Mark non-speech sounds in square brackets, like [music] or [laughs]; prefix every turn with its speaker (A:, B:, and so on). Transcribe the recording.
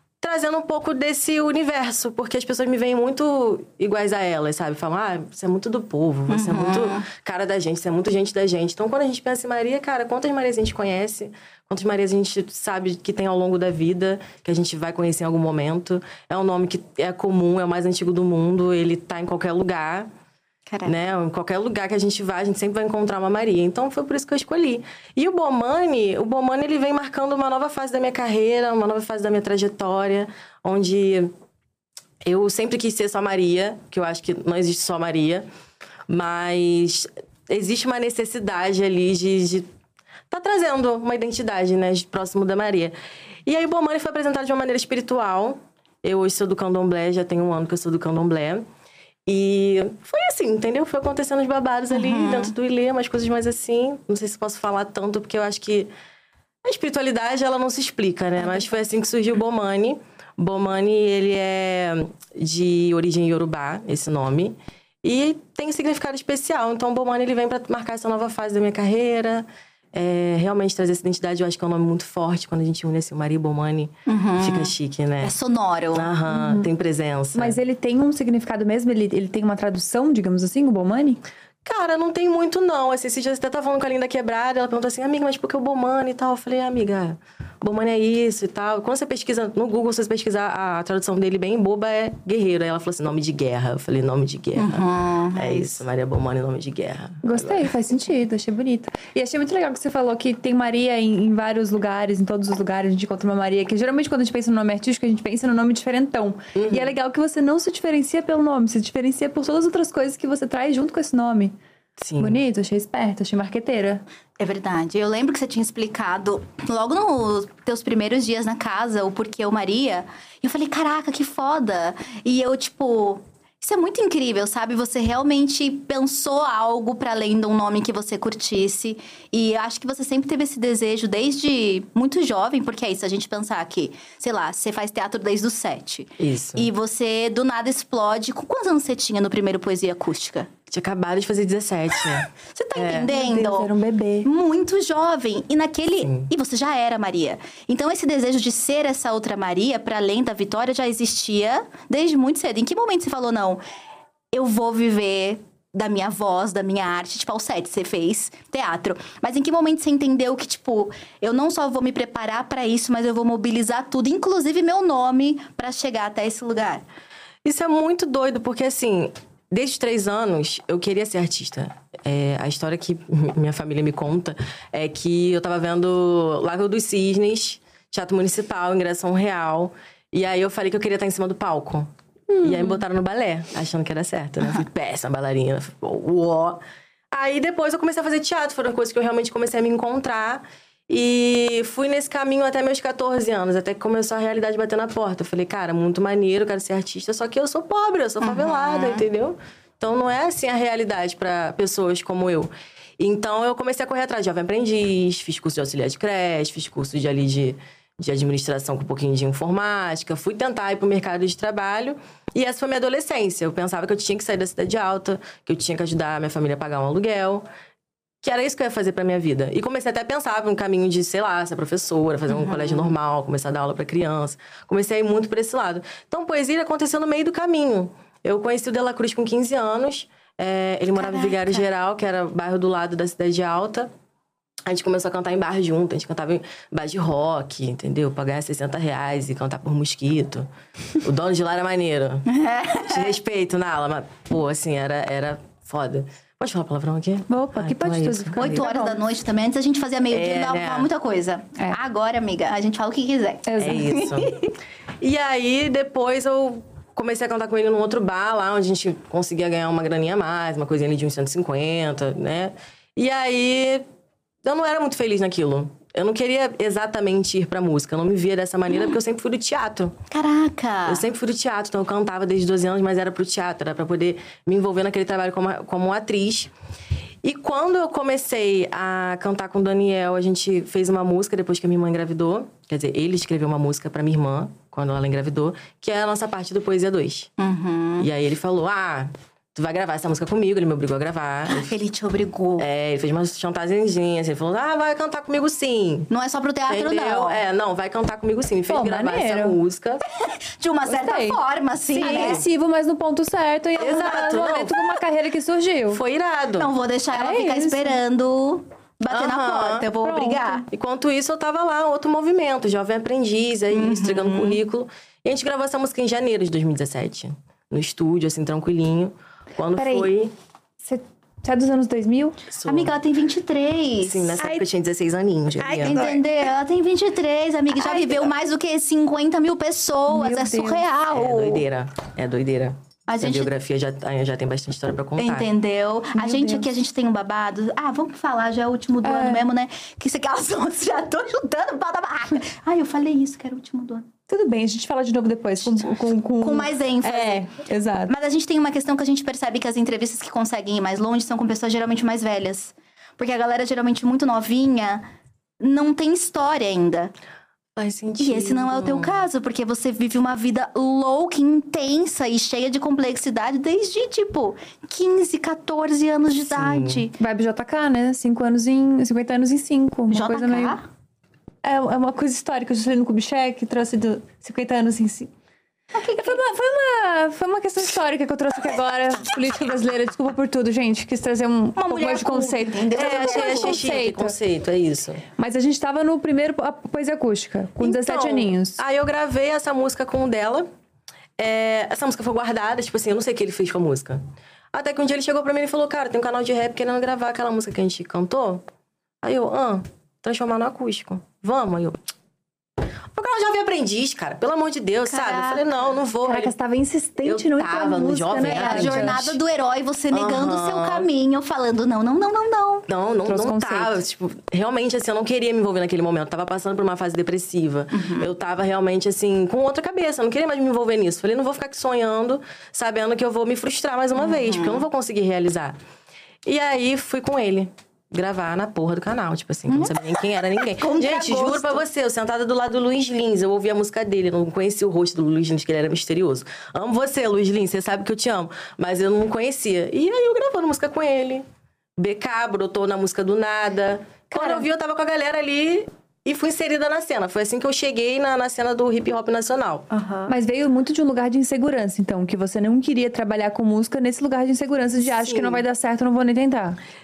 A: trazendo um pouco desse universo, porque as pessoas me veem muito iguais a elas, sabe? Falam, ah, você é muito do povo, você é muito cara da gente, você é muito gente da gente. Então, quando a gente pensa em Maria, cara, quantas Marias a gente conhece? Quantas Marias a gente sabe que tem ao longo da vida, que a gente vai conhecer em algum momento? É um nome que é comum, é o mais antigo do mundo, ele tá em qualquer lugar. Né? Em qualquer lugar que a gente vá, a gente sempre vai encontrar uma Maria. Então foi por isso que eu escolhi. E o Bomani, o Bomani ele vem marcando uma nova fase da minha carreira, uma nova fase da minha trajetória, onde eu sempre quis ser só Maria, que eu acho que não existe só Maria, mas existe uma necessidade ali de, de tá trazendo uma identidade, né, de próximo da Maria. E aí o Bomani foi apresentado de uma maneira espiritual. Eu hoje sou do candomblé, já tem um ano que eu sou do candomblé. E foi assim, entendeu? Foi acontecendo os babados ali dentro do Ilê, umas coisas mais assim. Não sei se posso falar tanto, porque eu acho que a espiritualidade, ela não se explica, né? Mas foi assim que surgiu o Bomani. Bomani, ele é de origem iorubá, esse nome. E tem um significado especial. Então, Bomani, ele vem para marcar essa nova fase da minha carreira. É, realmente trazer essa identidade, eu acho que é um nome muito forte. Quando a gente une assim, Maria Bomani, fica chique, né?
B: É sonoro.
A: Aham, tem presença.
C: Mas ele tem um significado mesmo? Ele, ele tem uma tradução, digamos assim, o Bomani?
A: Cara, não tem muito, não. Assim, esse dia você até tava falando com a Linda Quebrada, ela perguntou assim, amiga, mas por que o Bomani e tal? Eu falei, amiga, Bomani é isso e tal. Quando você pesquisa no Google, se você pesquisar a tradução dele bem boba, é guerreiro. Aí ela falou assim, nome de guerra. Eu falei, nome de guerra. é isso, Maria Bomani, nome de guerra.
C: Gostei, faz sentido, achei bonito. E achei muito legal que você falou que tem Maria em, em vários lugares, em todos os lugares a gente encontra uma Maria, que geralmente quando a gente pensa no nome artístico, a gente pensa no nome diferentão. E é legal que você não se diferencia pelo nome, se diferencia por todas as outras coisas que você traz junto com esse nome.
A: Sim.
C: Bonito, achei esperta, achei marqueteira.
B: É verdade. Eu lembro que você tinha explicado logo nos teus primeiros dias na casa o porquê o Maria. E eu falei, caraca, que foda. E eu, tipo. Isso é muito incrível, sabe? Você realmente pensou algo para além de um nome que você curtisse. E eu acho que você sempre teve esse desejo desde muito jovem, porque é isso, a gente pensar que, sei lá, você faz teatro desde os sete.
A: Isso.
B: E você do nada explode. Com quantos anos você tinha no primeiro Poesia Acústica?
A: Tinha acabado de fazer 17. [laughs]
B: Você tá
A: É.
B: entendendo?
C: Deus, era um bebê.
B: muito jovem. E naquele.
A: Sim.
B: E você já era Maria. Então esse desejo de ser essa outra Maria, para além da Vitória, já existia desde muito cedo. Em que momento você falou, não, eu vou viver da minha voz, da minha arte? Tipo, aos sete você fez teatro. Mas em que momento você entendeu que, tipo, eu não só vou me preparar para isso, mas eu vou mobilizar tudo, inclusive meu nome, para chegar até esse lugar?
A: Isso é muito doido, porque assim, desde os três anos eu queria ser artista. É, a história que [laughs] minha família me conta é que eu tava vendo Lago dos Cisnes, Teatro Municipal, Ingresso Real. E aí eu falei que eu queria estar em cima do palco. E aí me botaram no balé, achando que era certo, né? Eu fui [laughs] péssima bailarina. fui, Uó. Aí depois eu comecei a fazer teatro, foram coisas que eu realmente comecei a me encontrar. E fui nesse caminho até meus 14 anos, até que começou a realidade bater na porta. Eu falei, cara, muito maneiro, quero ser artista, só que eu sou pobre, eu sou favelada, entendeu? Então não é assim a realidade para pessoas como eu. Então eu comecei a correr atrás de jovem aprendiz, fiz curso de auxiliar de creche, fiz curso de ali de, de administração com um pouquinho de informática, fui tentar ir pro mercado de trabalho. E essa foi minha adolescência. Eu pensava que eu tinha que sair da cidade alta, que eu tinha que ajudar a minha família a pagar um aluguel que era isso que eu ia fazer pra minha vida. E comecei até a pensar um caminho de, sei lá, ser professora, fazer um colégio normal, começar a dar aula pra criança. Comecei a ir muito por esse lado. Então, poesia aconteceu no meio do caminho. Eu conheci o Dela Cruz com 15 anos. É, ele morava em Vigário Geral, que era o bairro do lado da Cidade Alta. A gente começou a cantar em bar junto, a gente cantava em bar de rock, entendeu? Pagar 60 reais e cantar por mosquito. O dono de lá era maneiro. [laughs] Te respeito, Nala, mas, pô, assim, era, era foda. Pode falar palavrão aqui?
C: Opa,
A: Ah,
C: que
A: então
C: pode
A: é
C: tudo.
B: Oito horas
C: Tá
B: da noite também. Antes a gente fazia meio-dia,
A: É,
B: dava pra
A: né?
B: falar muita coisa.
C: É.
B: Agora, amiga, a gente fala o que quiser.
A: É isso. [laughs] e aí, depois eu comecei a cantar com ele num outro bar lá, onde a gente conseguia ganhar uma graninha a mais, uma coisinha ali de uns 150, né? E aí, eu não era muito feliz naquilo. Eu não queria exatamente ir pra música, eu não me via dessa maneira, porque eu sempre fui do teatro.
B: Caraca!
A: Eu sempre fui do teatro, então eu cantava desde 12 anos, mas era pro teatro, era pra poder me envolver naquele trabalho como, como atriz. E quando eu comecei a cantar com o Daniel, a gente fez uma música depois que a minha irmã engravidou. Quer dizer, ele escreveu uma música pra minha irmã, quando ela engravidou, que é a nossa parte do Poesia 2.
B: Uhum.
A: E aí ele falou: Ah, tu vai gravar essa música comigo, ele me obrigou a gravar. Ele,
B: Ele te obrigou.
A: é, ele fez uma chantagemzinha, assim, ele falou: Ah, vai cantar comigo sim.
B: Não é só pro teatro,
A: Entendeu?
B: não.
A: É, não, vai cantar comigo sim. Me fez
C: Pô,
A: gravar essa
C: maneiro.
A: música. [laughs]
B: De uma certa
C: Gostei.
B: forma, assim,
C: Sim,
B: né?
C: agressivo, mas no ponto certo. E
A: Exato,
C: no momento com uma carreira que surgiu.
A: Foi irado.
B: Não vou deixar ela
C: É
B: ficar
C: isso.
B: esperando bater na
A: Aham,
B: porta. Eu vou
C: pronto.
B: obrigar.
A: Enquanto isso, eu tava lá, outro movimento, jovem aprendiz, aí
C: Uhum.
A: entregando currículo. E a gente gravou essa música em janeiro de 2017. No estúdio, assim, tranquilinho. Quando
C: Peraí.
A: foi.
C: Você é dos anos 2000?
A: Sou-
B: Amiga, ela tem 23.
A: Sim, nessa
C: Ai.
A: época eu tinha 16 aninhos. Gabriela.
B: Entendeu? Ela tem 23, amiga. Já
C: Ai,
B: viveu mais do que 50 mil pessoas.
C: Meu
B: é
C: Deus.
B: surreal.
A: É doideira. É doideira.
B: A
A: A,
B: gente-
A: biografia já, já tem bastante história pra contar.
B: Entendeu? a
C: Meu
B: gente
C: Deus.
B: aqui, a gente tem um babado. Ah, vamos falar, já é o último do
C: É.
B: ano mesmo, né? Que isso aqui, elas [laughs] já tô chutando o pau da barraca. Ai, eu falei isso, que era o último do ano.
C: Tudo bem, a gente fala de novo depois. Com, com, com...
B: Com mais ênfase.
C: É, exato.
B: Mas a gente tem uma questão que a gente percebe que as entrevistas que conseguem ir mais longe são com pessoas geralmente mais velhas. Porque a galera geralmente muito novinha não tem história ainda.
A: Faz sentido.
B: E esse não é o teu caso, porque você vive uma vida louca, intensa e cheia de complexidade desde, tipo, 15, 14 anos de
A: Sim.
B: idade.
C: Vibe JK, né? 5 anos em. 50 anos em 5. Uma
B: JK?
C: coisa meio. É, é uma coisa histórica. Eu já falei no Kubitschek, trouxe do 50 anos em 5. Foi uma, foi, uma, foi uma questão histórica que eu trouxe aqui agora. Política brasileira, desculpa por tudo, gente. Quis trazer um pouco
B: mulher
C: mais de
B: culta,
C: conceito. Trazer
A: É,
C: um pouco
A: achei, achei chique, conceito, é isso.
C: Mas a gente tava no primeiro a poesia acústica, com 17
A: Então,
C: aninhos.
A: Aí eu gravei essa música com o dela. É, essa música foi guardada, tipo assim, eu não sei o que ele fez com a música. Até que um dia ele chegou pra mim e falou, cara, tem um canal de rap querendo gravar aquela música que a gente cantou. Aí eu, ah, transformar no acústico. Vamos? Aí eu. O canal Jovem Aprendiz, cara, pelo amor de Deus, sabe? Eu falei, não, não vou.
C: Caraca,
A: Ele-
C: você tava insistente
A: Eu
C: no entrar
A: tava no Jovem
C: né?
B: É a
A: Aprendiz.
B: jornada do herói, você negando o seu caminho, falando não, não, não, não, não.
A: Não, não,
C: Trouxe
A: não
C: conceito.
A: tava. Tipo, realmente, assim, eu não queria me envolver naquele momento. Eu tava passando por uma fase depressiva.
C: Uhum.
A: Eu tava realmente, assim, com outra cabeça. Eu não queria mais me envolver nisso. Falei, não vou ficar aqui sonhando, sabendo que eu vou me frustrar mais uma vez, porque eu não vou conseguir realizar. E aí, fui com ele. Gravar na porra do canal, tipo assim, não sabia nem quem era ninguém. [laughs] Gente,
B: gosto.
A: juro pra você, eu sentada do lado do Luiz Lins, eu ouvi a música dele, eu não conhecia o rosto do Luiz Lins, que ele era misterioso. Amo você, Luiz Lins, você sabe que eu te amo. Mas eu não conhecia. E aí eu gravando música com ele. BK brotou na música do nada. Quando
C: Cara-
A: eu vi, eu tava com a galera ali e fui inserida na cena. Foi assim que eu cheguei na, na cena do hip hop nacional.
C: Mas veio muito de um lugar de insegurança, então, que você não queria trabalhar com música nesse lugar de insegurança, de acho que não vai dar certo, não vou nem tentar.